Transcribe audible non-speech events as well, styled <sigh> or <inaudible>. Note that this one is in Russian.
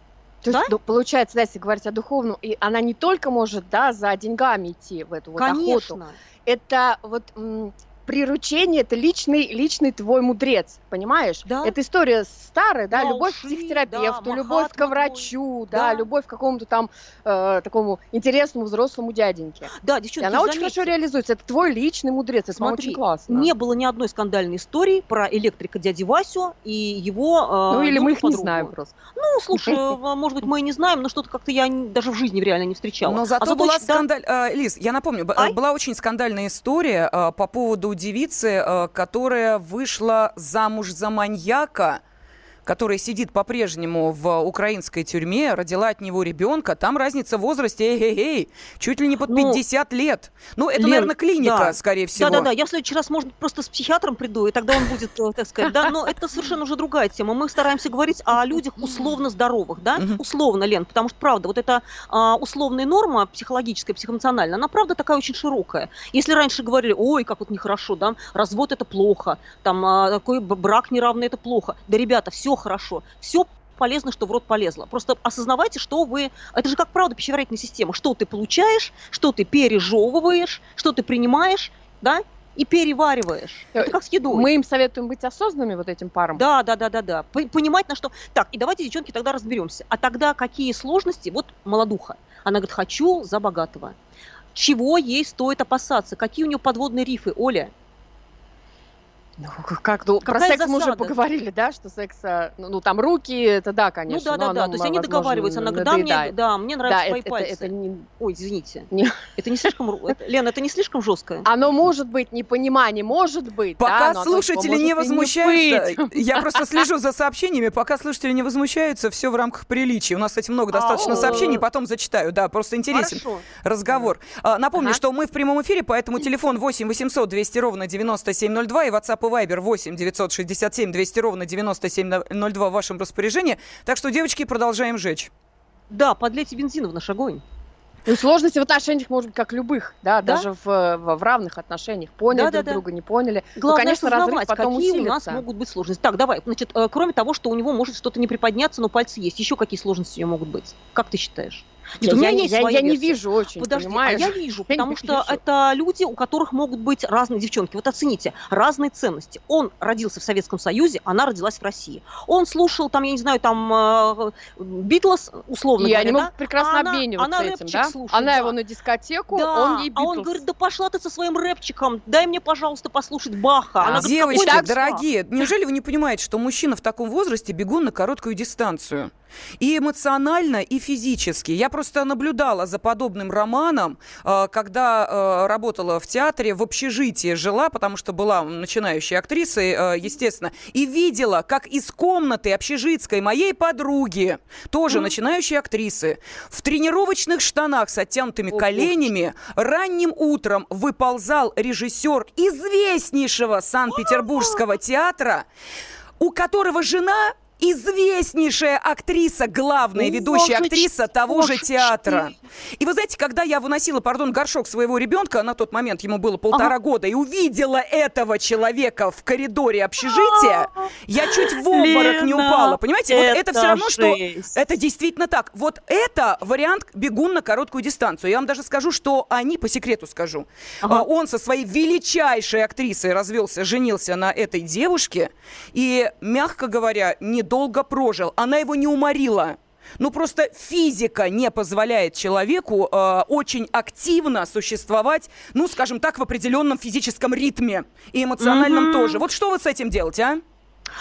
То да? есть, получается, да, если говорить о духовном, и она не только может, да, за деньгами идти в эту вот Конечно. охоту. Это вот приручение это личный, личный твой мудрец, понимаешь? Да. Это история старая, да, любовь к психотерапевту, да, любовь к врачу, да, да, любовь к какому-то там э, такому интересному взрослому дяденьке. Да, девчонки, и она очень хорошо реализуется. Это твой личный мудрец, это Смотри, очень классно. Не было ни одной скандальной истории про электрика дяди Васю и его э, Ну или мы их подругу. не знаем просто. Ну, слушай, <laughs> может быть, мы и не знаем, но что-то как-то я даже в жизни реально не встречала. Но зато, а была скандаль... Да? Лиз, я напомню, Ай? была очень скандальная история по поводу девицы, э, которая вышла замуж за маньяка, которая сидит по-прежнему в украинской тюрьме, родила от него ребенка, там разница в возрасте, эй-эй-эй, чуть ли не под 50 ну, лет. Ну, это, Лен, наверное, клиника, да. скорее всего. Да-да-да, я в следующий раз, может, просто с психиатром приду, и тогда он будет, э, так сказать, да, но это совершенно уже другая тема. Мы стараемся говорить о людях условно здоровых, да, условно, Лен, потому что, правда, вот эта а, условная норма психологическая, психоэмоциональная, она, правда, такая очень широкая. Если раньше говорили, ой, как вот нехорошо, да, развод это плохо, там, а, такой брак неравный это плохо. Да, ребята, все хорошо. Все полезно, что в рот полезло. Просто осознавайте, что вы... Это же как правда пищеварительная система. Что ты получаешь, что ты пережевываешь, что ты принимаешь, да, и перевариваешь. Это как с едой. Мы им советуем быть осознанными вот этим парам. Да, да, да, да, да. Понимать на что. Так, и давайте, девчонки, тогда разберемся. А тогда какие сложности? Вот молодуха. Она говорит, хочу за богатого. Чего ей стоит опасаться? Какие у нее подводные рифы, Оля? Ну, как, ну, про секс засада? мы уже поговорили, да, что секс, ну, ну там руки, это да, конечно. Ну да, да, да, то есть они договариваются, она говорит, да, мне, да, мне нравятся да, твои это, пальцы. Это, это не... Ой, извините. Не... Это не слишком, это, Лена, это не слишком жестко? Оно может быть, непонимание, может быть, Пока да, слушатели не возмущаются, не я просто <laughs> слежу за сообщениями, пока слушатели не возмущаются, все в рамках приличия. У нас, кстати, много достаточно сообщений, потом зачитаю, да, просто интересен разговор. А, напомню, что мы в прямом эфире, поэтому телефон 8 800 200 ровно 9702 и WhatsApp и Viber 8 967 200 ровно 9702 в вашем распоряжении. Так что, девочки, продолжаем жечь. Да, подлейте бензина в наш огонь. Ну, сложности в отношениях может быть как любых, да, да? даже в, в, в равных отношениях. Поняли да, друг да, друга, да. не поняли. Ну, Главное, ну, конечно, разрыв потом какие усилится. у нас могут быть сложности. Так, давай, значит, э, кроме того, что у него может что-то не приподняться, но пальцы есть, еще какие сложности у него могут быть? Как ты считаешь? Нет, я, у меня я, есть я, я не вижу очень, Подожди, понимаешь? а я вижу, я потому что вижу. это люди, у которых могут быть разные девчонки. Вот оцените, разные ценности. Он родился в Советском Союзе, она родилась в России. Он слушал там, я не знаю, там Битлз, условно и говоря, они да? могут прекрасно а обмениваться она этим, да? Слушает, она да. его на дискотеку, да. он ей Битлз. А он говорит, да пошла ты со своим рэпчиком, дай мне, пожалуйста, послушать Баха. Она Девочки, говорит, дорогие, неужели вы не понимаете, что мужчина в таком возрасте бегун на короткую дистанцию? И эмоционально, и физически. Я просто наблюдала за подобным романом, э, когда э, работала в театре, в общежитии жила, потому что была начинающей актрисой, э, естественно, и видела, как из комнаты общежитской моей подруги, тоже mm-hmm. начинающей актрисы, в тренировочных штанах с оттянутыми oh, коленями, ранним утром выползал режиссер известнейшего Санкт-Петербургского театра, у которого жена известнейшая актриса, главная ведущая актриса того же театра. И вы знаете, когда я выносила, пардон, горшок своего ребенка, на тот момент ему было полтора ага. года, и увидела этого человека в коридоре общежития, я чуть в обморок не упала. Понимаете, вот это все равно, что это действительно так. Вот это вариант бегун на короткую дистанцию. Я вам даже скажу, что они, по секрету скажу. А, он со своей величайшей актрисой развелся, женился на этой девушке, и, мягко говоря, не долго прожил. Она его не уморила. Ну, просто физика не позволяет человеку э, очень активно существовать, ну, скажем так, в определенном физическом ритме. И эмоциональном mm-hmm. тоже. Вот что вы с этим делаете, а?